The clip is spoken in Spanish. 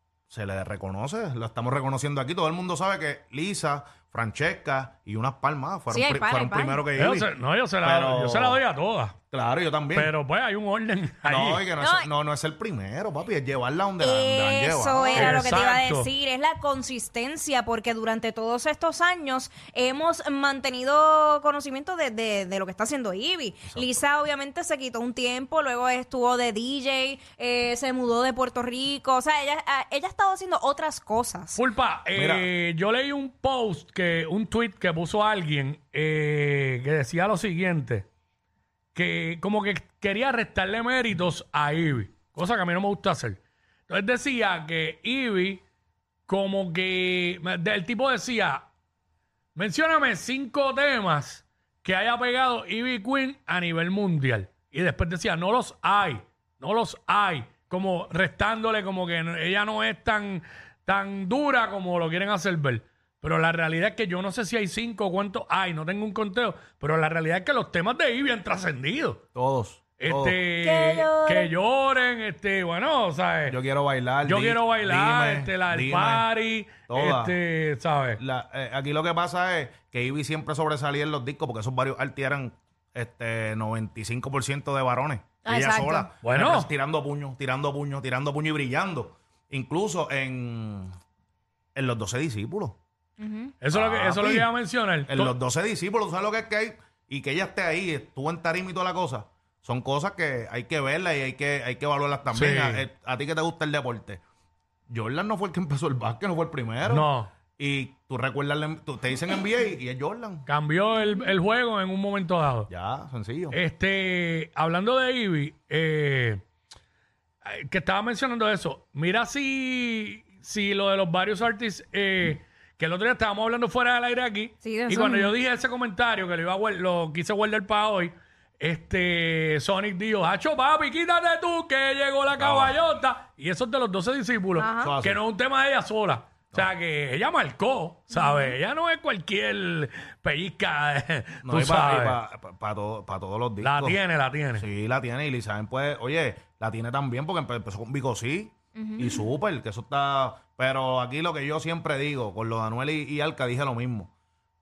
se le reconoce, lo estamos reconociendo aquí. Todo el mundo sabe que Lisa, Francesca y unas palmas fueron, Sí, hay pri- par, hay fueron par. primero que Yo Ivy. se- Eh, no, yo se, la, Pero- yo se la doy a todas. Claro, yo también. Pero pues hay un orden ahí. no, y que no, No, Es, no, no es el primero, papi, es llevarla donde la, donde la han llevado. Eso era lo que te iba a Exacto. decir, es la consistencia, porque durante todos estos años hemos mantenido conocimiento de, de- de lo que está haciendo Ivy. Lisa obviamente se quitó un tiempo, luego estuvo de DJ, eh, se mudó de Puerto Rico, o sea, ella, ah, ella ha estado haciendo otras cosas. Pulpa, eh, yo leí un post, que un tweet que puso alguien eh, que decía lo siguiente, que como que quería restarle méritos a Ivy, cosa que a mí no me gusta hacer. Entonces decía que Ivy, como que, el tipo decía, mencióname cinco temas que haya pegado Ivy Queen a nivel mundial. Y después decía, no los hay, no los hay. Como restándole, como que no- ella no es tan, tan dura como lo quieren hacer ver. Pero la realidad es que yo no sé si hay cinco o cuántos hay, no tengo un conteo. Pero la realidad es que los temas de Ivy han trascendido. Todos. todos. Este, Que lloren. que lloren, este, bueno, ¿sabes? Yo Yo, quiero bailar. di- quiero bailar, dime, este, la del dime. party, Todas. este, ¿sabes? La- eh, aquí lo que pasa es que Ivy siempre sobresalía en los discos porque esos varios artistas eran este, 95% de varones. Ah, Y ella exacto. sola. Bueno. Entonces, Tirando puños, tirando puños, tirando puños y brillando. Incluso en, en los 12 discípulos. Eso, es lo que, eso es lo Papi. que iba a mencionar. En To- los 12 discípulos, ¿sabes lo que es que hay? Y que ella esté ahí, estuvo en tarima y toda la cosa. Son cosas que hay que verlas y hay que, hay que evaluarlas también. Sí. A, eh, a ti que te gusta el deporte. Jordan no fue el que empezó el básquet, no fue el primero. No. Y tú recuerdas, la- em, tú- te dicen NBA y es Jordan. Cambió el, el juego en un momento dado. Ya, sencillo. Este, hablando de Ivy, eh, eh, que estaba mencionando eso, mira si, si lo de los varios artistas, eh, que el otro día estábamos hablando fuera del aire aquí, Sí, de y eso cuando mismo. yo dije ese comentario que lo, iba a guard- lo quise guardar para hoy, este, Sonic dijo, hacho papi, quítate tú que llegó la caballota, y eso es de los 12 discípulos, Eso así. que no es un tema de ella sola. O sea, que ella marcó, ¿sabes? Ella no es cualquier pellizca, No, tú y para sabes. todos los discos. La tiene, la tiene. Sí, la tiene. Y Lizaben, pues, oye, la tiene también porque empe- empezó con Vico Sí y Super, que eso está. Pero aquí lo que yo siempre digo, con los de Anuel y, y Alca dije lo mismo.